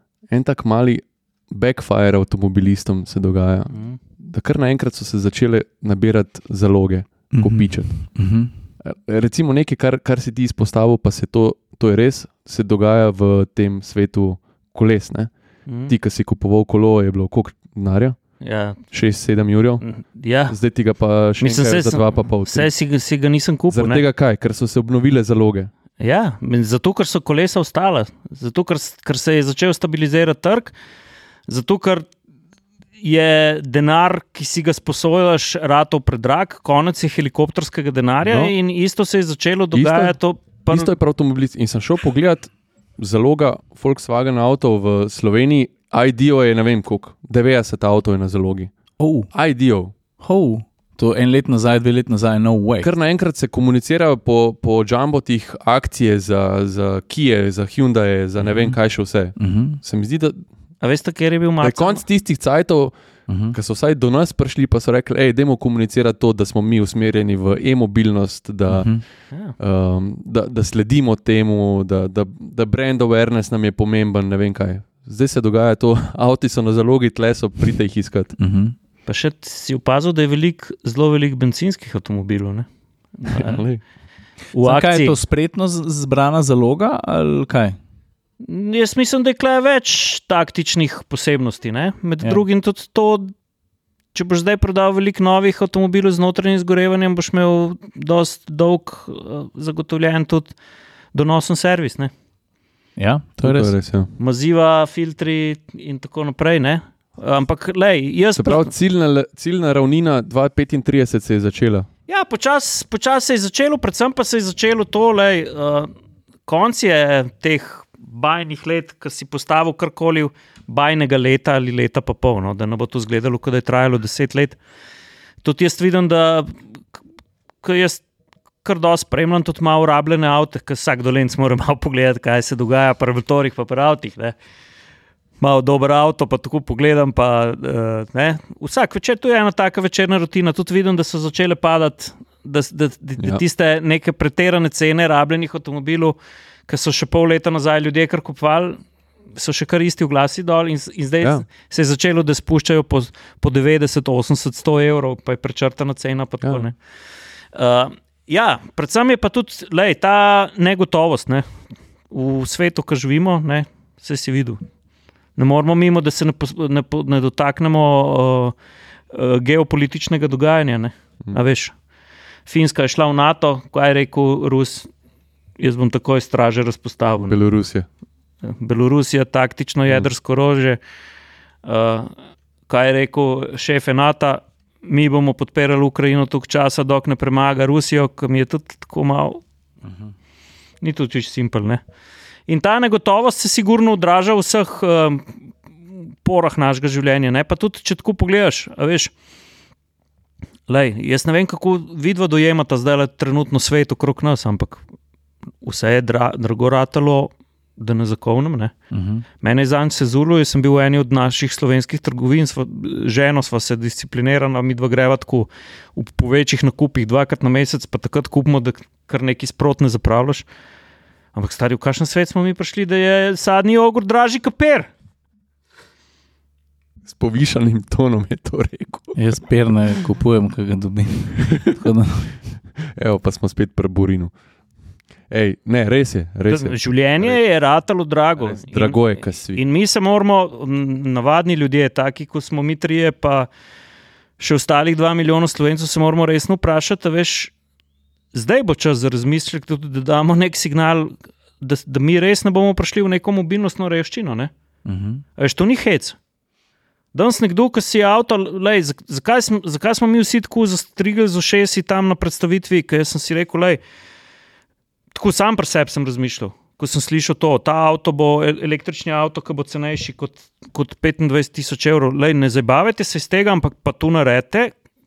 En tak mali backfire avtomobilistom se dogaja, Mhm. da kar naenkrat so se začele nabirati zaloge, kopičati. Mhm. Eh, Recimo nekaj, kar, kar si ti izpostavil, pa se to, to je res, se dogaja v tem svetu koles. Ne? Mhm. Ti, ki si kupoval kolo, je bilo koliko denarja? Ja. 6-7 jurjev, Mm, ja. zdaj ti ga pa še Mislim, Mislim, saj enkrat, za sem- dva pa pol. tri. Vse si, ga- si ga nisem kupil. Zaradi ne. tega kaj, ker so se obnovile zaloge. Ja, men zato, ker so kolesa ostala, zato, ker, s- ker se je začel stabilizirati trg, zato, ker je denar, ki si ga sposojaš, ratov predrag, konec je helikopterskega denarja No. no. in isto se je začelo dogajati. Prv... Isto je pri avtomobilih. In sem šel pogledat zaloga Volkswagen avto v Sloveniji, IDO je ne vem koliko, 90 avto je na zalogi. Oh, IDO. oh. To en let nazaj, dve let nazaj, no way. Ker naenkrat se komunicirajo po, po jumbotih akcije za, za Kije, za Hyundai, za ne vem kaj še vse. Uh -huh, Se mi zdi, da, A veste, kjer je bil da je Marko? no. konc tistih cajtov, uh -huh. ki so vsaj do nas prišli, pa so rekli, hej, dajmo komunicirati to, da smo mi usmerjeni v e-mobilnost, da, Mhm. Ja. um, da, da sledimo temu, da, da, da brand awareness nam je pomemben, ne vem kaj. Zdaj se dogaja to, avti so na zalogi, tle so, pridite jih iskati. Uh -huh. Pa še t- si opazil, da je velik, zelo veliko benzinskih avtomobilov. Ne? Ja. Glej. Sam, V Kaj je akciji. to spretno z- zbrana zaloga ali kaj? Jaz mislim, da je tukaj več taktičnih posebnosti. Ne? Med Ja. ja. drugim tudi to, če boš zdaj prodal veliko novih avtomobilov z notranjim zgorevanjem, boš imel dost dolg, eh, zagotovljen tudi donosen servis. Ne? Ja, to je res. res ja. Maziva, filtri in tako naprej. Ne? Ampak, lej, jaz Se pravi, ciljna, le- ciljna ravnina 2,35 se je začela. Ja, počasi počas se je začelo, predvsem pa se je začelo tole. Uh, konc je teh bajnih let, ki si postavil karkoli bajnega leta ali leta pa pol, no, da ne bo to izgledalo, kot da je trajalo deset let. Tudi jaz vidim, da ko jaz kar dosti spremljam, tudi malo rabljene avte, ker vsak dolenc mora malo pogledati, kaj se dogaja pri motorjih, pa pri avtih. Ne. Malo dober avto, pa tako pogledam. Pa, eh, ne. Vsak večer, to je ena taka večerna rutina, tudi vidim, da so začele padati. Da, s- da, da, da Ja. tiste neke pretirane cene rabljenih avtomobilov, ki so še pol leta nazaj ljudje kar kupovali, so še kar isti oglasi dol, in, s- in zdaj Ja. ja. se je začelo, da spuščajo po, po 90, 80, 100 evrov, pa je prečrtana cena. Pa Ja. tako, ja. Uh, ja, predvsem je pa tudi lej, ta negotovost ne? v svetu, ki živimo, ne? vse si videl. Ne moramo mimo, da se ne, pos, ne, po- ne dotaknemo uh, uh, geopolitičnega dogajanja. Ne? Mhm. A veš, Finska je šla v NATO, kaj je rekel Rus. Jaz bom takoj straže razpostavil. ne. Belorusija. Belorusija, taktično jedrsko orožje. Uh, kaj je rekel šef Enata, mi bomo podpirali Ukrajino toliko časa, dok ne premaga Rusijo, ki mi je tudi tako malo. Ni to čisto simpel. In ta negotovost se sigurno odraža v vseh um, porah našega življenja. Ne? Pa tudi, če tako pogledaš, a veš. Lej, jaz ne vem, kako vidva dojemata zdaj trenutno svet okrog nas, ampak vse je dra, drago ratalo, da ne zakovnem. Ne? Uh -huh. Mene je zanj sezulo, jaz sem bil v eni od naših slovenskih trgovin, sva, ženo sva se disciplinirala, mi dva greva tako v po večjih nakupih dvakrat na mesec, pa takrat kupimo, da kar neki sprotne zapravljaš. Ampak stari, v kakšen svet smo mi prišli, da je sadni jogurt dražji kot per? S povišanim tonom je to rekel. Jaz perne kupujem, kaj ga dobim. Tako da- Evo, pa smo spet pri Burinu. Ej, ne, res je, res je. Življenje je ratalo drago. Res, Drago je, kaj svi. In mi se moramo, m, navadni ljudje, taki kot smo mi trije, pa še ostalih dva milijona slovencev, se moramo resno vprašati, a veš, zdaj bo čas za razmislek, tudi, da damo nek signal, da, da mi res ne bomo prišli v neko mobilnostno revščino. Ne? Mhm. A Veš, to ni hec. Danes nekdo, ki si je avto, lej, zak- zakaj, smo, zakaj smo mi vsi tako zastrigli z ošesi tam na predstavitvi, ker jaz sem si rekel, lej, tako sam pri sebi sem razmišljal. Ko sem slišal to, ta avto bo el- električni avto, ki bo cenejši kot, kot 25 tisoč evrov, lej, ne zabavajte se iz tega, ampak pa to naredite.